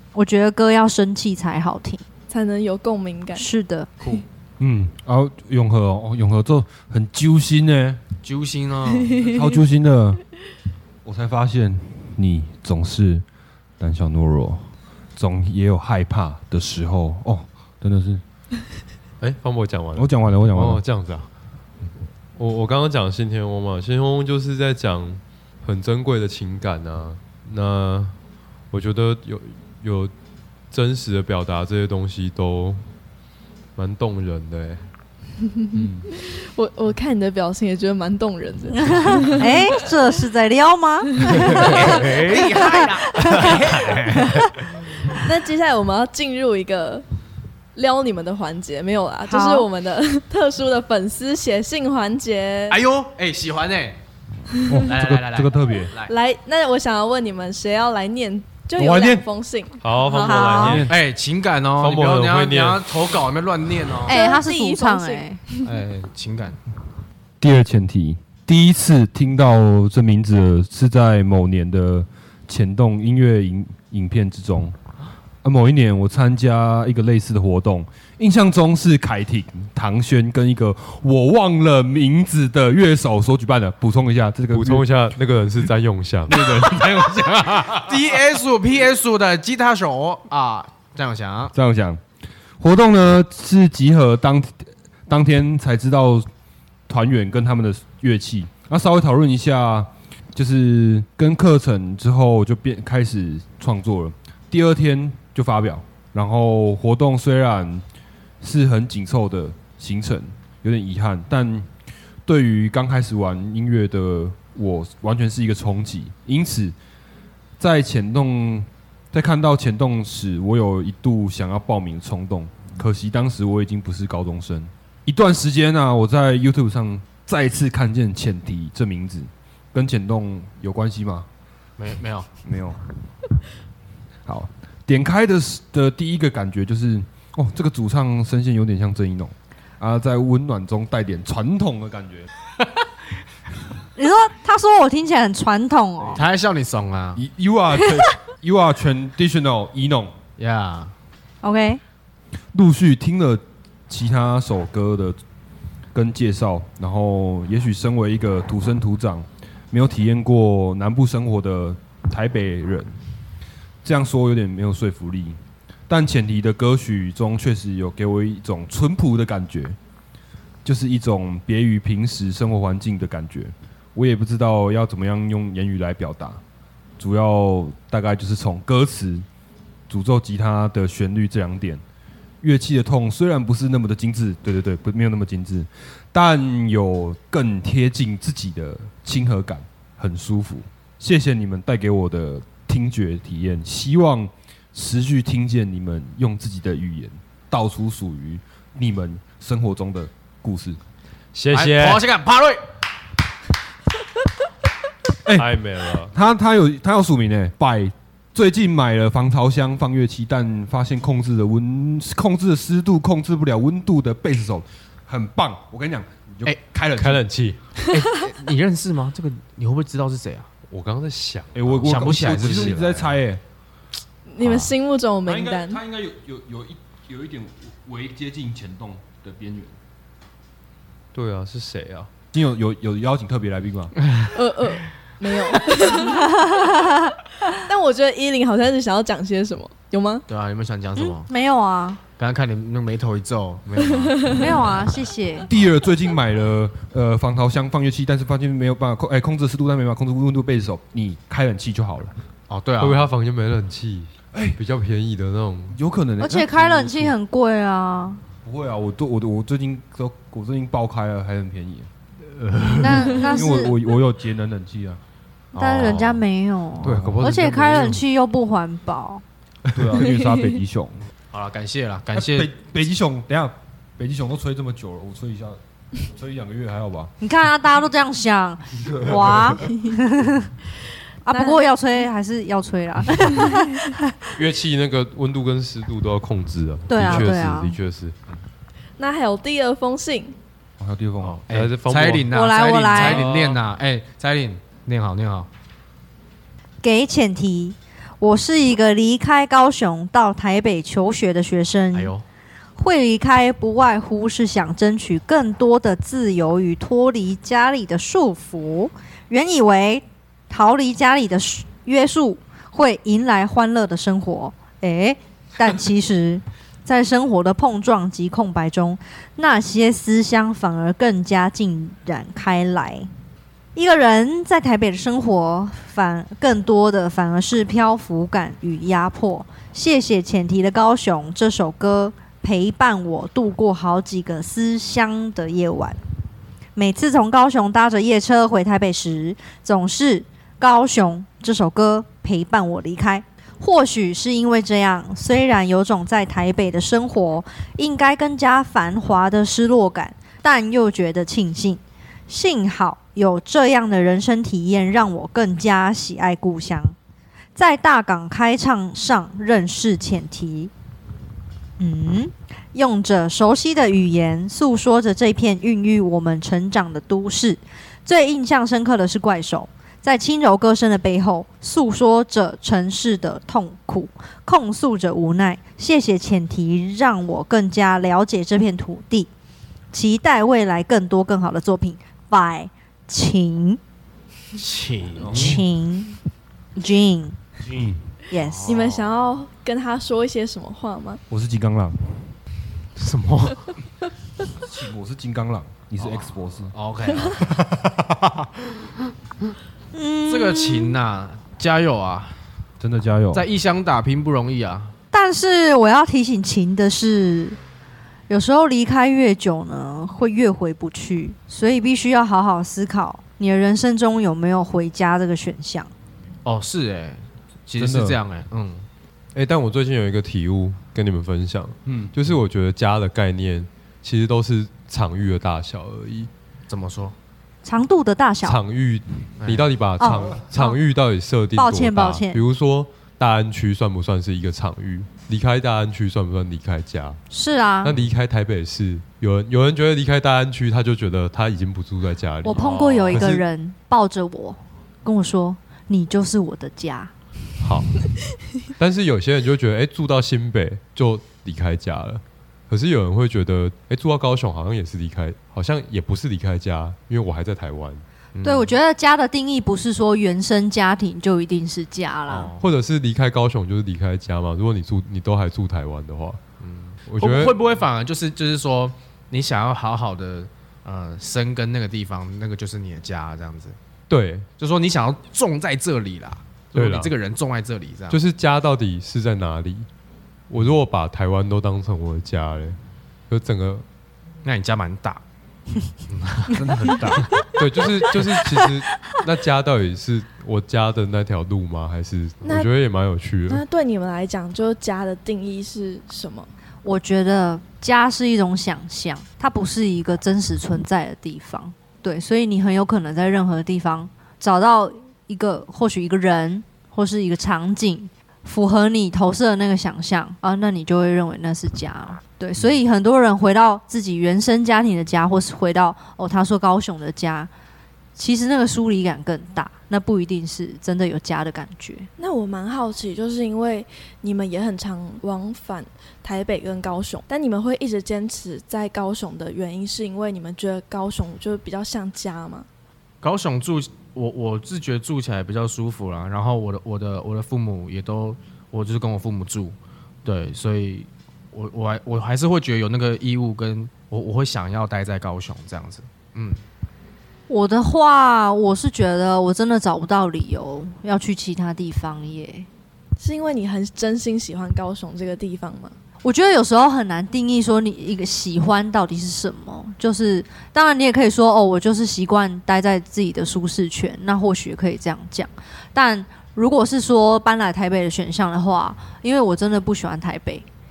我觉得歌要生气才好听。才能有共鸣感。是 的，嗯，然后永和哦，哦永和这很揪心呢。嗯，揪心 哦， 超揪心的。我才发现，你总是胆小懦弱，总也有害怕的时候。哦，真的是，哎、方博讲完了我。讲完了，我讲完哦了，。这样子啊。我我刚刚讲信天翁嘛，信天翁就是在讲很珍贵的情感啊。那我觉得有有真实的表达这些东西都蛮动人的、欸。我我看你的表情也觉得蛮动人的。哎、这是在撩 吗？哎厉害 啦！ 那接下来我们要进入一个撩你们的环节，没有啦，就是我们的特殊的粉丝写信环节。哎呦，哎、喜欢哎、哦，来来来这个来这个特别，来，来，那我想要问你们，谁要来念？就我有来念两封信，好，方博好来念。哎，情感哦，方你不要博你很要会你念要投稿，没乱念哦。哎、他是主唱哎、哎，情感，第二前提，第一次听到这名字是在某年的前动音乐影影片之中。啊，某一年我参加一个类似的活动，印象中是凯婷、唐轩跟一个我忘了名字的乐手所举办的。补充一下，这个补充一下，那个人是詹永祥，那个人张永祥， D S P S 的吉他手啊，张永祥，张永祥活动呢是集合当当天才知道团员跟他们的乐器，那稍微讨论一下，就是跟课程之后就变开始创作了。第二天就发表，然后活动虽然是很紧凑的行程，有点遗憾，但对于刚开始玩音乐的我，完全是一个冲击。因此，在浅动，在看到浅动时，我有一度想要报名的冲动，可惜当时我已经不是高中生。一段时间呢、我在 YouTube 上再次看见“浅提”这名字，跟浅动有关系吗？没没有，没有。 好，点开的时的第一个感觉就是，哦，这个主唱声线有点像郑一农啊，在温暖中带点传统的感觉，你说他说我听起来很传统哦，他还笑你怂啊 You- You are tra- you are traditional 一弄。呀 OK，陆续听了其他首歌的跟介绍，然后也许身为一个土生土长、没有体验过南部生活的台北人，这样说有点没有说服力。但浅提的歌曲中确实有给我一种淳朴的感觉，就是一种别于平时生活环境的感觉。我也不知道要怎么样用言语来表达，主要大概就是从歌词、诅咒吉他的旋律这两点。乐器的痛虽然不是那么的精致，对对对，不没有那么精致，但有更贴近自己的亲和感，很舒服。谢谢你们带给我的听觉体验，希望持续听见你们用自己的语言道出属于你们生活中的故事。谢来谢哎跑，下看帕瑞，太美了。他他有他有署名诶，百最近买了防潮箱放乐器，但发现控制的温控制的湿度控制不了温度的贝斯手很棒。我跟你讲，你就哎开冷气开冷气， 你认识吗？这个你会不会知道是谁啊？我刚刚在想，哎、我我想不起来我是不其实是一直在猜、哎，你们心目中有啊他应名该单。他应该有有有一有一点为接近前动的边缘。对啊，是谁啊？你有有有邀请特别来宾吗？ 呃呃，没有。但我觉得依林好像是想要讲些什么，有吗？对啊，有没有想讲什么？没有啊，刚刚看你那眉头一皱，没有吗？ 没有啊， 谢谢。第二，最近买了呃防潮箱放乐器，但是发现没有办法控哎、控制湿度，但没办法控制温度贝斯手，你开冷气就好了。哦，对会啊不，会他房间没冷气？哎比较便宜的那种。有可能、欸而且开冷气很贵啊，不会啊，我都我都我最近都我最近爆开了，还很便宜，那 那因为我是我我有节能冷气啊。啊但是人家没有，对，搞不好而人家没且有开冷气又不环保。 对啊，虐杀北极 熊，好了，感谢了，感哎谢北北极熊。等一下，北极熊都吹这么久了，我吹一下，吹一两个月还好吧？你看啊，大家都这样 想， 哇啊！不过要吹还是要吹啦，乐器那个温度跟湿度都要控制啊。对啊的确对啊是，的确是。那还有第二封信，哦还有第二封啊，哎还是方博彩铃呐，我来彩铃我来彩铃念呐，哎，彩铃念好念好，给前提，我是一个离开高雄到台北求学的学生。哎呦，会离开不外乎是想争取更多的自由与脱离家里的束缚。原以为逃离家里的束约束会迎来欢乐的生活，诶，但其实，在生活的碰撞及空白中，那些思乡反而更加浸染开来。一个人在台北的生活，反更多的反而是漂浮感与压迫。谢谢前提的高雄这首歌，陪伴我度过好几个思乡的夜晚。每次从高雄搭着夜车回台北时，总是《高雄》这首歌陪伴我离开。或许是因为这样，虽然有种在台北的生活应该更加繁华的失落感，但又觉得庆幸。幸好有这样的人生体验，让我更加喜爱故乡。在大港开唱上认识浅提，嗯，用着熟悉的语言诉说着这片孕育我们成长的都市。最印象深刻的是怪兽，在轻柔歌声的背后，诉说着城市的痛苦，控诉着无奈。谢谢浅提，让我更加了解这片土地，期待未来更多更好的作品。by 秦请秦 Jean 嗯， yes，你们想要跟他说一些什么话吗？我是金刚狼，什么请 我是金刚狼，你是 X 博士， ？OK，这嗯个情呐，加油啊！真的加油！在异乡打拼不容易啊。但是我要提醒秦的是，有时候离开越久呢，会越回不去，所以必须要好好思考你的人生中有没有回家这个选项。哦，是哎、其实真是的这样哎、嗯，哎、但我最近有一个体悟跟你们分享，嗯，就是我觉得家的概念其实都是场域的大小而已。怎么说？长度的大小，场域，你到底把场、哦场域到底设定多大抱歉抱歉比如说大安区算不算是一个场域？离开大安区算不算离开家？是啊那，离开台北市，有人有人觉得离开大安区，他就觉得他已经不住在家里我。碰过有一可个是人抱着我跟我说：“你就是我的家。好，但是有些人就觉得，哎、住到新北就离开家了。可是有人会觉得，哎、住到高雄好像也是离开，好像也不是离开家，因为我还在台湾，嗯对，我觉得家的定义不是说原生家庭就一定是家啦。哦或者是离开高雄就是离开家嘛。如果你住你都还住台湾的话，嗯，我觉会得会不会反而就是就是说，你想要好好的呃生根那个地方，那个就是你的家这样子，对，就说你想要种在这里啦，对啦就是你这个人种在这里这样，就是家到底是在哪里？我如果把台湾都当成我的家嘞，就整个那你家蛮大，真的很大，对，就是就是，其实 那家到底是我家的那条路吗？还是那我觉得也蛮有趣的。那对你们来讲，就是家的定义是什么？我觉得家是一种想象，它不是一个真实存在的地方。对，所以你很有可能在任何地方找到一个，或许一个人，或是一个场景，符合你投射的那个想象啊，那你就会认为那是家。对，所以很多人回到自己原生家庭的家，或是回到哦，他说高雄的家，其实那个疏离感更大，那不一定是真的有家的感觉。那我蛮好奇，就是因为你们也很常往返台北跟高雄，但你们会一直坚持在高雄的原因，是因为你们觉得高雄就是比较像家吗？高雄住我我自觉住起来比较舒服啦，然后我的我的我的父母也都我就是跟我父母住，对，所以我我还我还是会觉得有那个义务跟我我会想要待在高雄这样子，我的话，我是觉得我真的找不到理由要去其他地方耶。是因为你很真心喜欢高雄这个地方吗？我觉得有时候很难定义说你一个喜欢到底是什么。就是当然你也可以说哦，我就是习惯待在自己的舒适圈，那或许可以这样讲。但如果是说搬来台北的选项的话，因为我真的不喜欢台北，